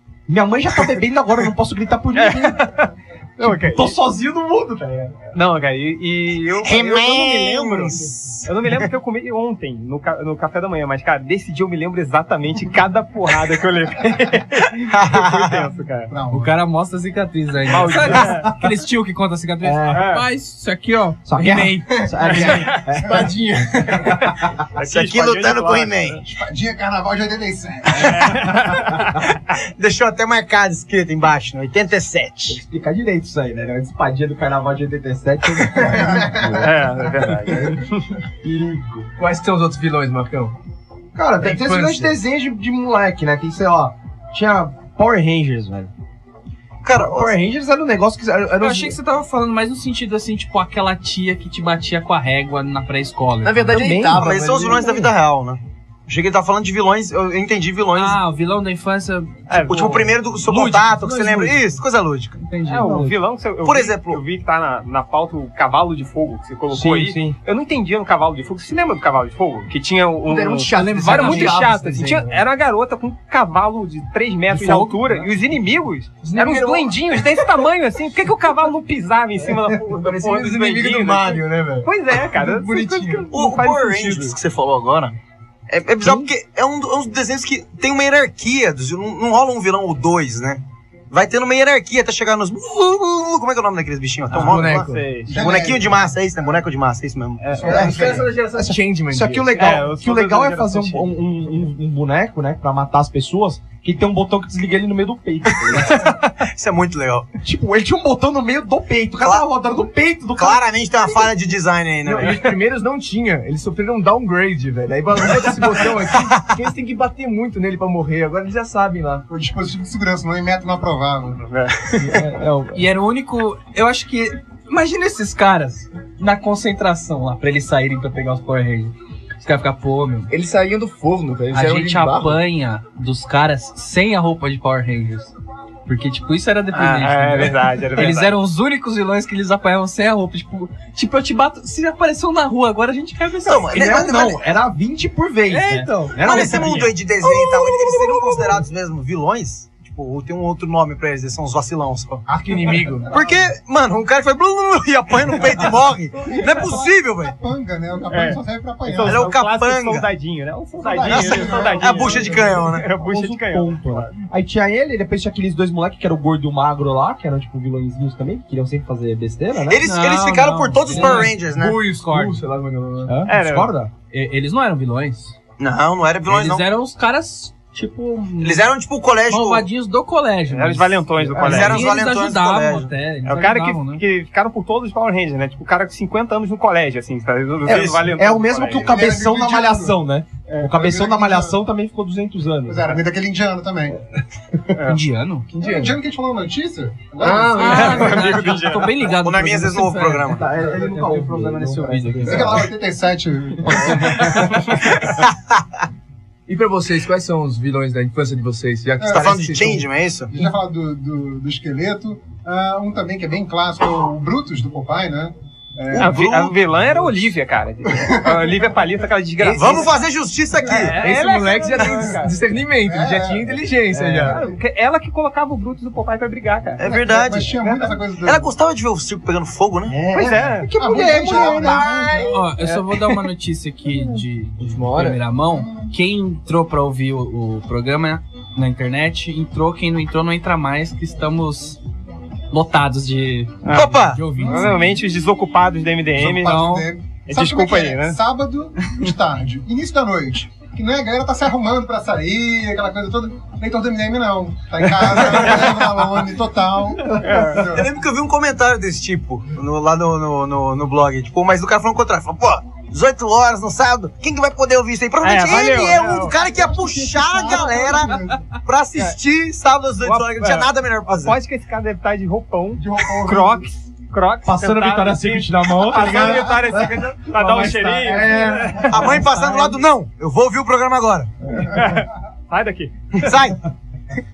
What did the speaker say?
minha mãe já tá bebendo agora, eu não posso gritar por ninguém. Tipo, Não, cara, Tô sozinho no mundo, tá ligado? não, cara e, e eu, eu, eu não me lembro. Remens. Eu não me lembro que eu comi ontem, no, ca- no café da manhã, mas, cara, desse dia eu me lembro exatamente cada porrada que eu levei. Foi tenso, cara. Não. O cara mostra a cicatriz aí. Maldito. Sabe aqueles- aqueles tio que conta a cicatriz? É. Rapaz, isso aqui, ó. Só é que- He-Man. Espadinha. é Isso aqui lutando com o He-Man. né? Espadinha Carnaval de 87. Deixou até marcado escrito embaixo, né? no 87. Explicar direito isso aí, né? A espadinha do carnaval de 87. É, é verdade. Quais são os outros vilões, Marcão? Cara, Da tem, tem esse grande infância. desenho de moleque, né? Tem, sei lá, tinha Power Rangers, velho. Cara, Power Rangers era um negócio que... Era, era Eu um- achei que você tava falando mais no sentido assim, tipo, aquela tia que te batia com a régua na pré-escola. Na verdade, é Também, ele tava. mas são os ele- vilões da vida real, né? Achei que ele tava falando de vilões, eu eu entendi vilões. Ah, o vilão da infância. É, o, tipo, o primeiro do seu lúdico, contato, que você vilões lembra. Isso, coisa lúdica. Entendi. É, o vilão que você, eu Por vi- exemplo- Eu vi que tá na, na pauta o cavalo de fogo que você colocou aí. sim. Eu não entendia no cavalo de fogo. Você lembra do cavalo de fogo? Que tinha um. Era muito chato. Eu lembro, esse Era cara. muito Odiava chato. esse assim, desenho, tinha- né? era uma garota com um cavalo de 3 metros de, fogo, altura e os inimigos eram uns inimigos- duendinhos desse tamanho, assim. Por que, que o cavalo não pisava em cima da porra, da Parecia porra os dos inimigos um do duendinhos, assim? Mario, né, velho? Pois é, cara. essas Bonitinho. coisas que não O, o fazem Power sentido. Rangers que você falou agora é, é bizarro porque é um, do- é um dos desenhos que tem uma hierarquia. Dos, não, não rola um vilão ou dois, né? Vai tendo uma hierarquia até chegar nos. Como é que é o nome daqueles bichinhos? Tem um Ah, nome, boneco. né? Sei. Bonequinho de massa, é isso, né? Boneco de massa, é isso mesmo. É, É, a diferença da geração Changeman. Só que o É, legal eu é, sou que o legal é da geração fazer um, um- um- um- um boneco, né? Pra matar as pessoas, que tem um botão que desliga ele no meio do peito. tá ligado? Isso é muito legal. tipo, ele tinha um botão no meio do peito. O cara tava rodando no peito do cara. Claramente tem uma falha de design aí, né? Não, e os primeiros não tinha, eles sofreram um downgrade, velho. Aí balança esse botão aqui, porque eles têm que bater muito nele pra morrer. Agora eles já sabem lá. O um dispositivo de segurança, não em método não aprovado. É, é o- E era o único. Eu acho que. Imagina esses caras na concentração lá, pra eles saírem pra pegar os Power Rangers. Os caras ficam, pô, meu. Eles saíam do forno, velho. Eles A eram gente de é um barro. apanha dos caras sem a roupa de Power Rangers. Porque, tipo, isso era Ah, dependente. é né? verdade, era verdade. Eles eram os únicos vilões que eles apanhavam sem a roupa. Tipo, tipo, eu te bato. Se apareceu na rua, agora a gente quer ver se Não, mas- né, Ele era- um mas- não, era 20 por vez, É, né? então. Era Mas nesse um- mundo aí de desenho e tal, eles eles seriam considerados mesmo vilões? Tipo, ou tem um outro nome pra eles, eles são os vacilão só. Arco inimigo. Porque, mano, um cara que foi blu, blu, blu, e apanha no peito e morre. Não é possível, velho. Capanga, né? O capanga É. só serve pra apanhar. Então, Era o são clássicos capanga. soldadinho, né? O soldadinho, Nossa, o soldadinho. É a bucha de canhão, né? É a bucha de canhão. Ponto, né? Aí tinha ele, depois tinha aqueles dois moleques que era o gordo e o magro lá, que eram tipo vilõezinhos também, que queriam sempre fazer besteira, né? Uh, Eles, Não, eles ficaram não. por todos os Eles- Power Rangers, né? Buio, Discord. sei lá como é que é o nome. Hã? Era. Discorda? E- Eles não eram vilões. Não, não era vilões, eles não. eram os caras, tipo, Eles eram tipo o colégio. malvadinhos do colégio. Eram mas- os valentões do Eles colégio. eram os eles valentões do ajudavam colégio. até, eles É o cara que, ajudavam, né? que ficaram por todos os Power Rangers, né? Tipo, o cara com 50 anos no colégio, assim, tá? sendo É, valentão é o do mesmo que colégio. o cabeção na Ele era malhação, né? o cabeção ele na era malhação também ficou 200 anos. Pois é, era meio daquele indiano também. Indiano? É o indiano que a gente falou na notícia? Ah, Ah, verdade. Tô bem ligado. O Norminha às vezes não é ouve o programa. Tá, é, ele Nunca houve problema nesse ouvido aqui. Sei lá, 87. E pra vocês, quais são os vilões da infância de vocês? Já que É, Você tá falando de parece que vocês Changeman, é isso? A gente já falou do, do, do esqueleto. Ah, um também que é bem clássico, é o Brutus do Popeye, né? É, A, vi- a vilã era a Olivia, cara. A Olivia Palito, aquela desgraçada. Vamos fazer justiça aqui. são- Esse Ela é moleque já tem cara. dis- discernimento, ele já É. tinha inteligência já. Cara, que- Ela que colocava o Brutus do Popeye pra brigar, cara. É Mas verdade. tinha muito essa coisa do. Ela gostava de ver o circo pegando fogo, né? É, Pois é. Que Ah, mulher, muito geral, mulher, né? né? Ó, eu só vou dar uma notícia aqui de, de Uma hora. primeira mão. Quem entrou pra ouvir o, o programa na internet, entrou. Quem não entrou, não entra mais, que estamos lotados de, Ah, Opa! de ouvintes. Provavelmente os desocupados do MDM. Desocupado. então- É, Sabe Desculpa como é que aí, é? né? Sábado de tarde, início da noite. Que não é, a galera tá se arrumando pra sair, aquela coisa toda. Leitor do MDM não. Tá em casa, tá na lone, É. total. Eu lembro que eu vi um comentário desse tipo no- lá no, no, no, no blog. Tipo, mas o cara falou o contrário. Falou, pô, 18 horas no sábado, quem que vai poder ouvir isso aí? Provavelmente É, valeu, ele é né? um cara que ia puxar a galera pra assistir sábado às 18 Uma- horas, que não tinha é. nada melhor pra fazer. Aposto que esse cara deve estar de roupão, De roupão. crocs, crocs. Passando a sentado vitória assim, secret na mão, tá Passando a ligado? vitória secret pra dar um Mas tá- cheirinho. É, A mãe passando do lado, não, eu vou ouvir o programa agora. Sai daqui. Sai!